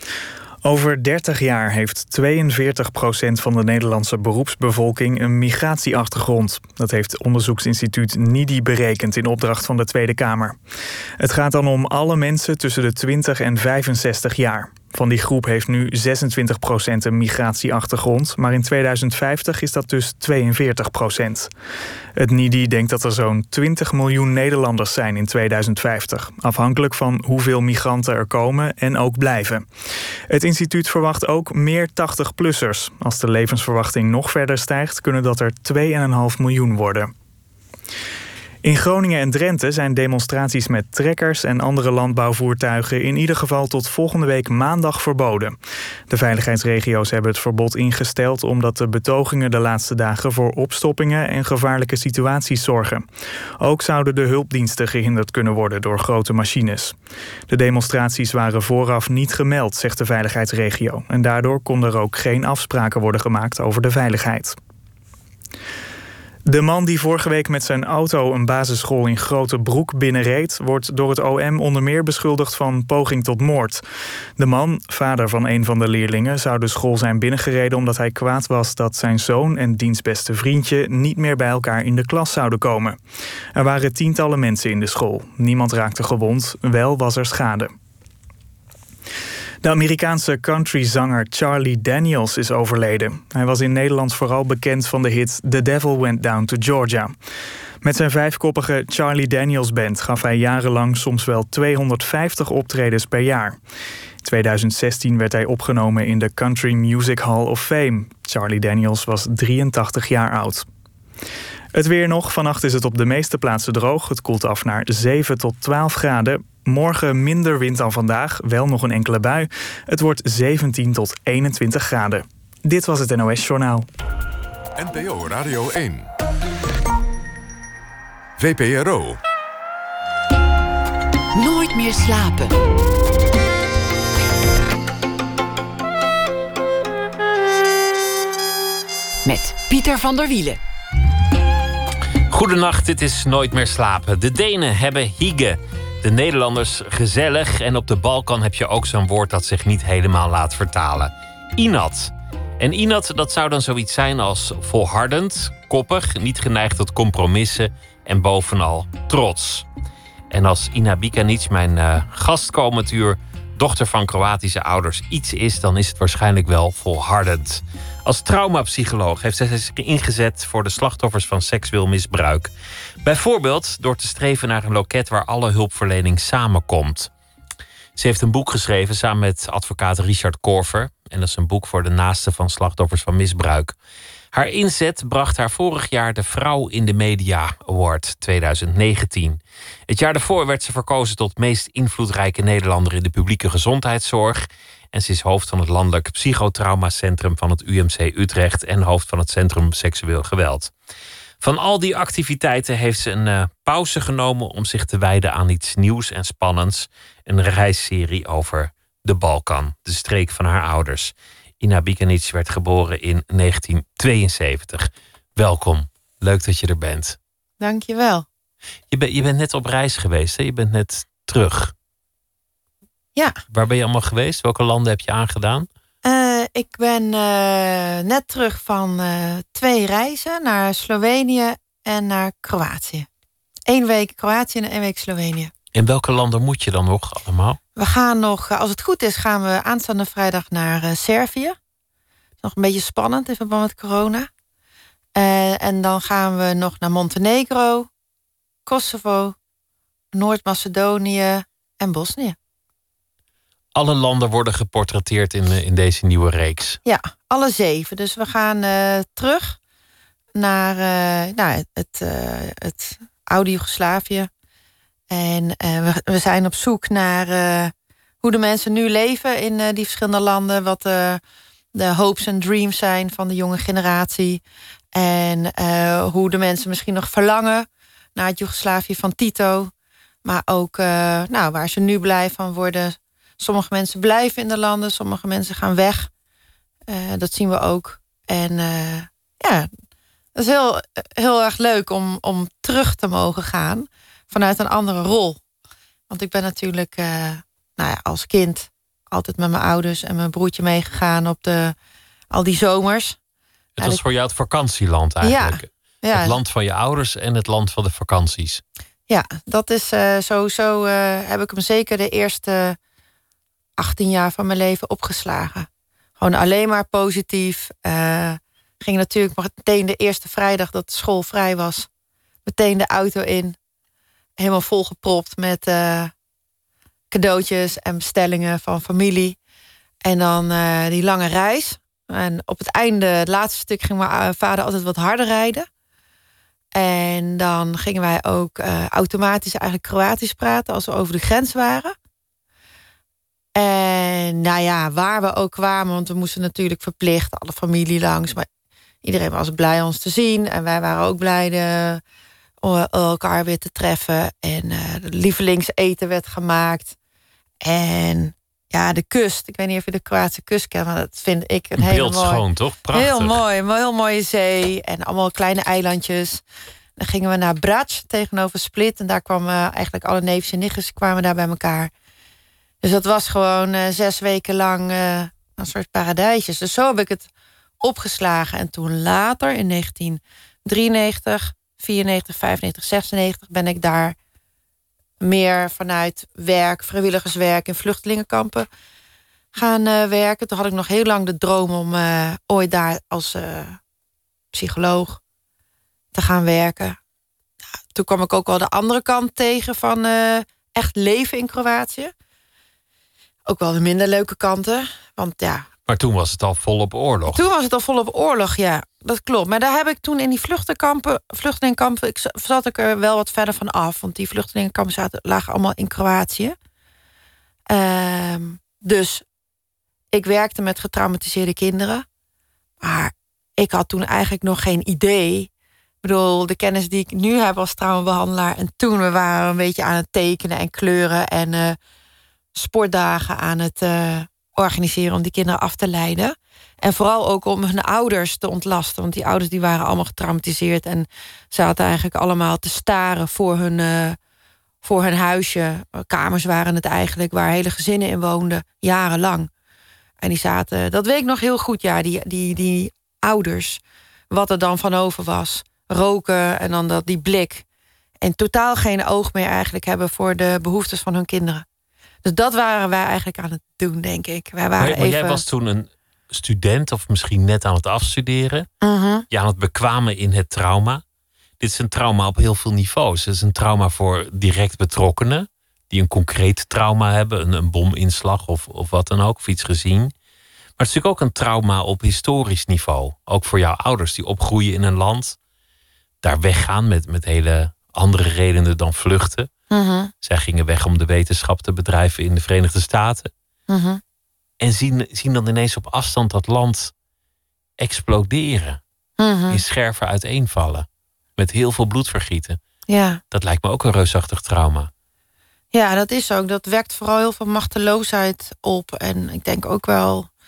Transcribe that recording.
Over 30 jaar heeft 42% van de Nederlandse beroepsbevolking een migratieachtergrond. Dat heeft onderzoeksinstituut NIDI berekend in opdracht van de Tweede Kamer. Het gaat dan om alle mensen tussen de 20 en 65 jaar. Van die groep heeft nu 26% een migratieachtergrond, maar in 2050 is dat dus 42%. Het NIDI denkt dat er zo'n 20 miljoen Nederlanders zijn in 2050, afhankelijk van hoeveel migranten er komen en ook blijven. Het instituut verwacht ook meer 80-plussers. Als de levensverwachting nog verder stijgt, kunnen dat er 2,5 miljoen worden. In Groningen en Drenthe zijn demonstraties met trekkers en andere landbouwvoertuigen in ieder geval tot volgende week maandag verboden. De veiligheidsregio's hebben het verbod ingesteld omdat de betogingen de laatste dagen voor opstoppingen en gevaarlijke situaties zorgen. Ook zouden de hulpdiensten gehinderd kunnen worden door grote machines. De demonstraties waren vooraf niet gemeld, zegt de veiligheidsregio, en daardoor konden er ook geen afspraken worden gemaakt over de veiligheid. De man die vorige week met zijn auto een basisschool in Grote Broek binnenreed, wordt door het OM onder meer beschuldigd van poging tot moord. De man, vader van een van de leerlingen, zou de school zijn binnengereden omdat hij kwaad was dat zijn zoon en diens beste vriendje niet meer bij elkaar in de klas zouden komen. Er waren tientallen mensen in de school. Niemand raakte gewond, wel was er schade. De Amerikaanse countryzanger Charlie Daniels is overleden. Hij was in Nederland vooral bekend van de hit The Devil Went Down to Georgia. Met zijn vijfkoppige Charlie Daniels Band gaf hij jarenlang soms wel 250 optredens per jaar. In 2016 werd hij opgenomen in de Country Music Hall of Fame. Charlie Daniels was 83 jaar oud. Het weer nog. Vannacht is het op de meeste plaatsen droog. Het koelt af naar 7 tot 12 graden. Morgen minder wind dan vandaag, wel nog een enkele bui. Het wordt 17 tot 21 graden. Dit was het NOS Journaal. NPO Radio 1. VPRO. Nooit meer slapen. Met Pieter van der Wielen. Goedenacht, dit is Nooit meer slapen. De Denen hebben hygge de Nederlanders gezellig. En op de Balkan heb je ook zo'n woord dat zich niet helemaal laat vertalen. Inat. En inat, dat zou dan zoiets zijn als volhardend, koppig, niet geneigd tot compromissen en bovenal trots. En als Ina Bikanic, mijn uh, dochter van Kroatische ouders, iets is, dan is het waarschijnlijk wel volhardend. Als traumapsycholoog heeft zij zich ingezet voor de slachtoffers van seksueel misbruik. Bijvoorbeeld door te streven naar een loket waar alle hulpverlening samenkomt. Ze heeft een boek geschreven samen met advocaat Richard Korver. En dat is een boek voor de naasten van slachtoffers van misbruik. Haar inzet bracht haar vorig jaar de Vrouw in de Media Award 2019. Het jaar daarvoor werd ze verkozen tot meest invloedrijke Nederlander in de publieke gezondheidszorg. En ze is hoofd van het Landelijk Psychotraumacentrum van het UMC Utrecht en hoofd van het Centrum Seksueel Geweld. Van al die activiteiten heeft ze een uh, pauze genomen om zich te wijden aan iets nieuws en spannends. Een reisserie over de Balkan, de streek van haar ouders. Ina Bikanic werd geboren in 1972. Welkom, leuk dat je er bent. Dankjewel. Je, ben, je bent net op reis geweest, hè? je bent net terug. Ja. Waar ben je allemaal geweest? Welke landen heb je aangedaan? Uh, ik ben uh, net terug van uh, twee reizen naar Slovenië en naar Kroatië. Eén week Kroatië en één week Slovenië. In welke landen moet je dan nog allemaal? We gaan nog, als het goed is, gaan we aanstaande vrijdag naar Servië. Nog een beetje spannend in verband met corona. en dan gaan we nog naar Montenegro, Kosovo, Noord-Macedonië en Bosnië alle landen worden geportretteerd in, in deze nieuwe reeks. Ja, alle zeven. Dus we gaan uh, terug naar uh, nou, het, het oude Joegoslavië. En we, we, zijn op zoek naar hoe de mensen nu leven in die verschillende landen. Wat de hopes en dreams zijn van de jonge generatie. En hoe de mensen misschien nog verlangen naar het Joegoslavië van Tito. Maar ook nou, waar ze nu blij van worden Sommige mensen blijven in de landen, sommige mensen gaan weg. Uh, dat zien we ook. En uh, ja, dat is heel, heel erg leuk om, om terug te mogen gaan. vanuit een andere rol. Want ik ben natuurlijk nou ja, als kind altijd met mijn ouders en mijn broertje meegegaan op de, al die zomers. Het was voor jou het vakantieland eigenlijk. Ja, Het land van je ouders en het land van de vakanties. Ja, dat is uh, sowieso uh, heb ik hem zeker de eerste 18 jaar van mijn leven opgeslagen. Gewoon alleen maar positief. Uh, ging natuurlijk meteen de eerste vrijdag dat school vrij was. Meteen de auto in. Helemaal volgepropt met cadeautjes en bestellingen van familie. En dan die lange reis. En op het einde, het laatste stuk, ging mijn vader altijd wat harder rijden. En dan gingen wij ook automatisch eigenlijk Kroatisch praten als we over de grens waren. En nou ja, waar we ook kwamen, want we moesten natuurlijk verplicht alle familie langs. Maar iedereen was blij ons te zien. En wij waren ook blij de, elkaar weer te treffen. En uh, lievelingseten werd gemaakt. En ja, de kust. Ik weet niet of je de Kroatische kust kent, maar dat vind ik een, hele schoon, toch? Prachtig. Heel mooi, een heel mooie zee en allemaal kleine eilandjes. Dan gingen we naar Brač tegenover Split en daar kwamen eigenlijk alle neefjes en nichtjes kwamen daar bij elkaar. Dus dat was gewoon uh, zes weken lang uh, een soort paradijsjes. Dus zo heb ik het opgeslagen. En toen later, in 1993, 94, 95, 96, ben ik daar meer vanuit werk, vrijwilligerswerk in vluchtelingenkampen gaan uh, werken. Toen had ik nog heel lang de droom om ooit daar als psycholoog te gaan werken. Toen kwam ik ook al de andere kant tegen van echt leven in Kroatië. Ook wel de minder leuke kanten. Want ja, maar toen was het al volop oorlog. Toen was het al volop oorlog, ja. Dat klopt. Maar daar heb ik toen in die vluchtenkampen, vluchtelingenkampen, ik zat ik er wel wat verder van af. Want die vluchtelingenkampen zaten, lagen allemaal in Kroatië. Uh, dus ik werkte met getraumatiseerde kinderen. Maar ik had toen eigenlijk nog geen idee. Ik bedoel, de kennis die ik nu heb als traumabehandelaar. En toen we waren een beetje aan het tekenen en kleuren en uh, sportdagen aan het. Uh, organiseren om die kinderen af te leiden. En vooral ook om hun ouders te ontlasten. Want die ouders die waren allemaal getraumatiseerd en zaten eigenlijk allemaal te staren voor hun, uh, voor hun huisje. Kamers waren het eigenlijk, waar hele gezinnen in woonden, jarenlang. En die zaten, dat weet ik nog heel goed, ja, die, die, die ouders. Wat er dan van over was. Roken en dan dat, die blik. En totaal geen oog meer eigenlijk hebben voor de behoeftes van hun kinderen. Dus dat waren wij eigenlijk aan het doen, denk ik. Wij waren maar, even... jij was toen een student of misschien net aan het afstuderen. Uh Je aan het bekwamen in het trauma. Dit is een trauma op heel veel niveaus. Het is een trauma voor direct betrokkenen. Die een concreet trauma hebben. Een, een bominslag of, of wat dan ook. Of iets gezien. Maar het is natuurlijk ook een trauma op historisch niveau. Ook voor jouw ouders die opgroeien in een land. Daar weggaan met, met hele andere redenen dan vluchten. Uh Zij gingen weg om de wetenschap te bedrijven in de Verenigde Staten. Uh En zien, zien dan ineens op afstand dat land exploderen. -huh. In scherven uiteenvallen. Met heel veel bloedvergieten. Ja. Dat lijkt me ook een reusachtig trauma. Ja, dat is ook. Dat wekt vooral heel veel machteloosheid op. En ik denk ook wel,